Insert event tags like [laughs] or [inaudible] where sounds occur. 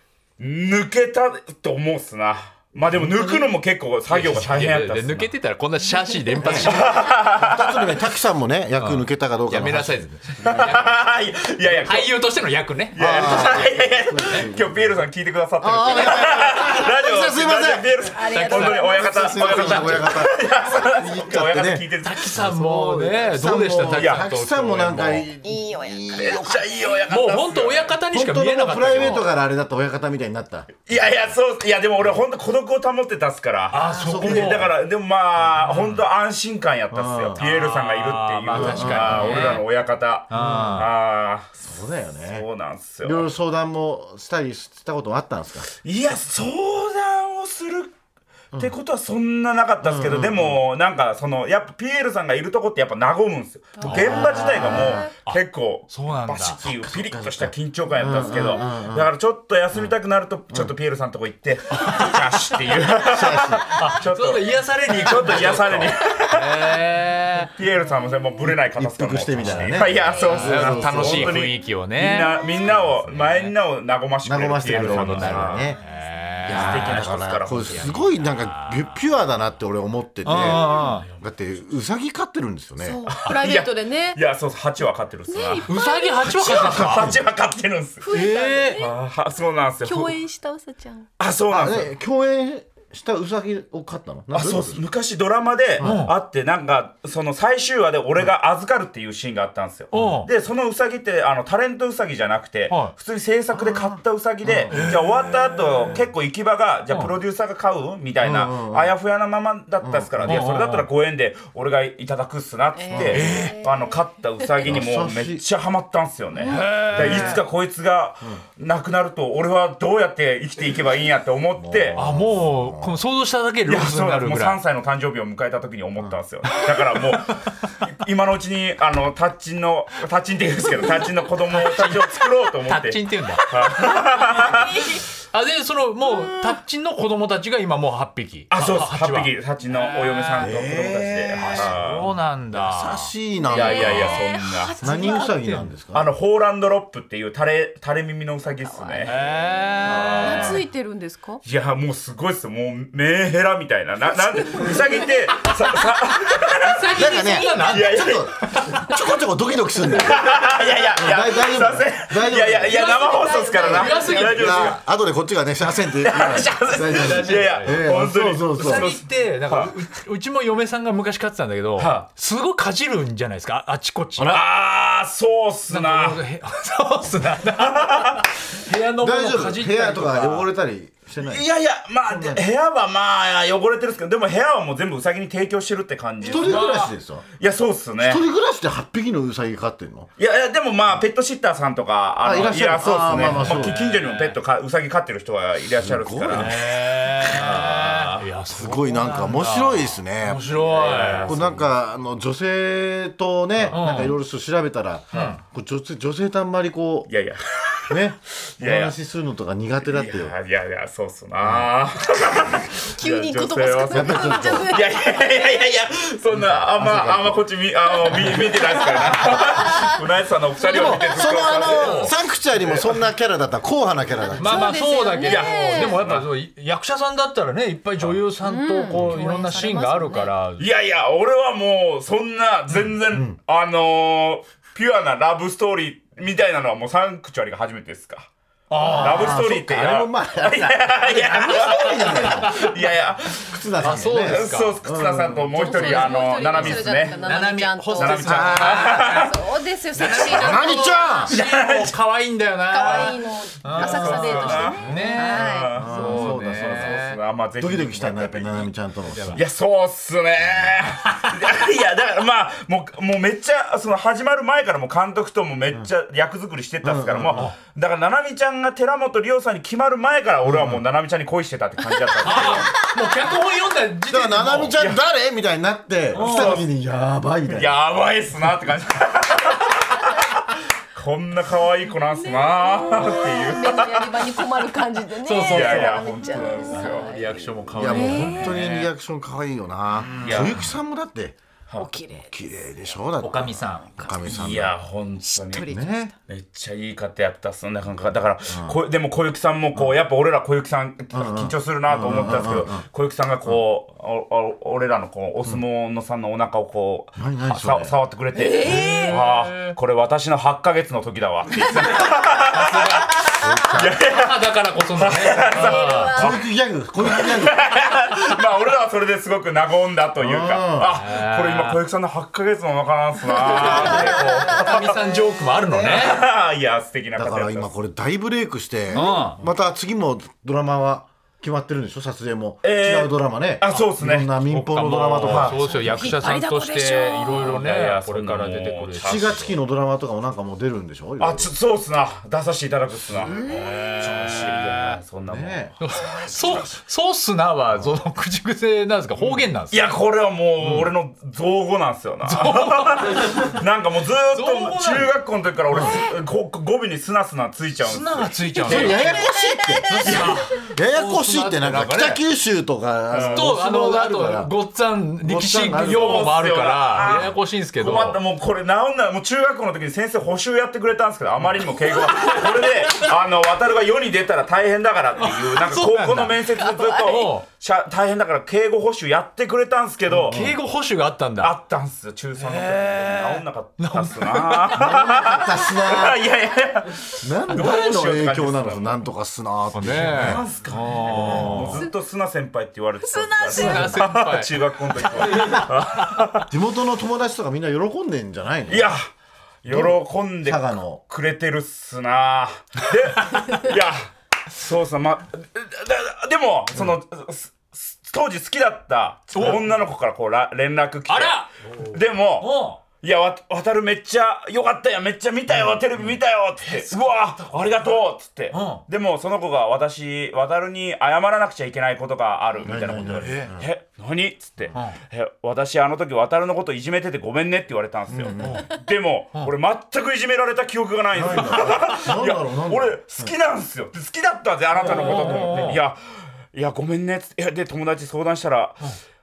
抜けたと思うっすなまあでも抜くのも結構作業が大変やったっすな抜けてたらこんなシャーシー連発してるあとね、滝さんもね、役抜けたかどうかやのめなさい [laughs] いやいやいや [laughs] 俳優としての役ね今日ピエールさん聞いてくださってるラジオすいませんラジオピエールさありがんとう本ご当ざいに親ます方すいません、親方親方。言っちゃ親って方聞いね。てる滝さんもねどうでした滝いやさんと滝さんもなんか、いいい親方。めっちゃいい親方もう本当親方にし本か当見えなのかっプたラけイどベートからあれだと親方みたいになった。いやいや、そう、いや、でも俺、本当孤独を保ってたっすから。ああそこもでだから、でもまあ、本当安心感やったっすよ。ピエールさんがいるっていう。あーまあ確かにね俺らの親方。ああ、そうだよね。そうなんすいろいろよ。相談もしたりしたこともあったんですかいや、相談をするってことはそんななかったですけど、でもなんかそのやっぱピエールさんがいるとこってやっぱ和むんですよもう現場自体がもう結構そうなんだバシッキピリッとした緊張感やったんですけどだからちょっと休みたくなるとちょっとピエールさんのとこ行って「ガシ」っていうちょっちょっとと癒されに行ちこょうっとと癒されにえピエールさんもそれもうぶれない方ですから一服してみたいなねやいやそうっすねー楽しい雰囲気をみんねなみんなを前みんなを和ましてく和れるまっしてていくれうるのがものだからね素敵な人ですからこれすごいなんかピュピュアだなって俺思っててだってウサギ飼ってるんですよねそうプライベートでねいやそう蜂は飼ってるっすなうさぎ八は勝った [laughs] 蜂は飼ってるんす増えたんでねあーそうなんですよ共演したうさちゃんあそうなんですよね共演したウサギを飼ったのあそうっす昔ドラマであってなんかその最終話で俺が預かるっていうシーンがあったんですよ、うんでそのウサギってあのタレントウサギじゃなくて、はい普通に制作で買ったウサギで、じゃあ終わった後、結構行き場がじゃあプロデューサーが買うみたいな、あやふやなままだったですから、いやそれだったらご縁で俺がいただくっすなっつって、あの買ったウサギにもうめっちゃハマったんですよね、でいつかこいつが亡くなると俺はどうやって生きていけばいいんやって思って、あもうこの想像しただけでロいやスそうにななんでるすもぐうら3い歳の誕生日を迎えた時に思ったんですよ、だからもう今のうちにあのタッチンのタッチンって言うんですけどタッチンの子供たちを作ろうと思タっッチンてって言うんだあでそのもうタッチンの子供たちが今もう8匹あそうです八8匹タッチンのお嫁さんと子供たちで、はそうなんだ優しいないやいやいやそんな、何ウサギなんですかあのホーランドロップっていう垂れ垂れ耳のウサギっすねへ懐いてるんですかいやもうすごいっすよもうメンヘラみたいなななんでウサギってささなんかねいやいやちょっとちょこちょこドキドキするんだ [laughs] よいやいやいや大丈夫すいません大丈夫いやいやいや生放送ですからな弱すぎる大丈夫ですかあとでこっちがねしゃせん [laughs] って言うから大丈夫いやいや、ええ本当に。そううそうさそぎうってなんかううちも嫁さんが昔飼ってたんだけどはあすごいかじるんじゃないですかああちこちああ、そうっすな。なんかへ [laughs] そうっすな部屋のも大の丈かじっ夫部た屋りととかか汚れたりしてな [laughs] いいやいや、まあ、で部屋はまあ、汚れてるんですけど、でも部屋はもう全部ウサギに提供してるって感じ一です。人暮らしですよいや、そうっすね一。人暮らしで8匹のウサギ飼ってんのいやいや、でもまあ、ペットシッターさんとか、あのあいらっしゃるや、そうっすね。あーまあまあそうまあ近所にもペットか、ウサギ飼ってる人はいらっしゃるっすから。いやすすごいなんか面白いですね面白いこうなんかあの女性とねなんかいろいろ調べたらこう女性女性とあんまりこいやいや、うねおいやいや話しするのとか苦手だっていよやいやいや、そうっすな。急に言葉少なく [laughs] なっちゃういやいやいやいやいや、そんな、あんま、あんまこっち見、あの、見、見てないっすからな。 [laughs] うなえさんのお二で人をも見てずっとそのあのサンクチュアリもそんなキャラだった硬派なキャラだったまあまあそうですよねそうだけどいやでもやっぱそうい役者さんだったらねいっぱい女優さんとこういろんなシーンがあるからいやいや、俺はもう、そんな、全然、あのーピュアなラブストーリーみたいなのはもうサンクチュアリが初めてですか。ラブストーリーって、いあれやもまああれだいやいやいや、忽那さんだあそうよねですかそう、忽那さんともう一人、あの、ななみですね。ななみちゃんとホスなテなスみちゃそうですよセクシーななにちゃんシーンも可愛いんだよな可愛いの浅草デートしてねねは [laughs] そうだそうだそうだん。あまあ、ぜひドキドキしたなやっぱりななみちゃんとのいや、そうっすね。い [laughs] やいや、だからまあ、もう、もうめっちゃ、その始まる前からもう監督ともめっちゃ役作りしてたっすから、もう、だから、ななみちゃんが寺本理央さんに決まる前から、俺はもうななみちゃんに恋してたって感じだ [laughs] ったんですけど。もう脚本読んだ時だか点でらななもうみちゃん誰みたいになって来た時にやばいだよやばいっすなって感 [laughs] じ。こんな可愛い子なんすなっていいう。目のやり場に困る感じでねそうそうそういやいなや、なみ本当ちゃんなんですよ。いリやアクションも可いや愛もうい本当にリアクション可愛いよな小雪さんもだってお綺麗綺麗でしょだっておかみさんおかみさんいだや、本当に。ねめっちゃいい方やったっすね、なんかだから、こでも小雪さんもこうやっぱ俺ら小雪さん緊張するなと思ったんですけど小雪さんがこう、おお俺らのこうお相撲のさんのお腹をこう、何何あそれさ触ってくれて「あーこれ私の8ヶ月の時だわ」って言 [laughs] ってたあ [laughs] だからこそのね小雪ギャグ小雪ギャ [laughs] グまあ俺らはそれですごく和んだというかあこれ今小雪さんの8ヶ月のお腹なんすなーっておかみさんジョークもあるのね [laughs] こういや素敵なだ方かやらったっ今すこれ大ブレイクしてまた次もドラマは決まってるんでしょ撮影も、えー違うドラマねあそうですねいろんな民放のドラマとかそうですよ役者さんとしていろいろねいやいやこれから出てくるしそんなも7月期のドラマとかもなんかもう出るんでしょあちょそうっすな出させていただくっすなえーそんなもんねそうそうっすなはその口癖なんですか方言なんですいかやこれはもう俺の造語なんですよな [laughs] なんかもうずーっと造語なんだ中学校の時から俺こ語尾にスナスナついちゃうんです砂がついちゃうんえですよややこしいっ [laughs] てややこしいってなんかそうそう北九州とかとあごの都あ合があるからとごっつぁん力士用語もあるからややこしいんですけど困ったもうこれ直んないもう中学校の時に先生補習やってくれたんですけどあまりにも敬語がこれであの渡るが世に出たら大変だからっていうなんかそうなんだ高校の面接でずっとしゃ大変だから敬語補習やってくれたんですけど敬語補習があったんあだったんすよ中3の時直んなかったっすなすなや [laughs] いいやいやなん誰の影響なのなんとかすなーってねなんすかねもうずっと砂先輩って言われてたんです砂か先え先ら輩中学校の時は地元の友達とかみんな喜んでんじゃないのいや喜んで佐賀のくれてるっすなでいやそうさまでででもその、すす当時好きだった女の子からこうら連絡来てあらでもおう「いやわ渡るめっちゃよかったやめっちゃ見たよテレビ見たよ」っつって「うわありがとう」っつってんでもその子が私渡るに謝らなくちゃいけないことがあるみたいなこと言われて「何え何?」っつって「え私あの時渡るのこといじめててごめんね」って言われたんですよでも俺全くいじめられた記憶がないんですよなんいやだろうなんだろ俺う好きなんすよ、で好きだったぜあなたのことと思っていやいやごめんねっつっていやで友達相談したら「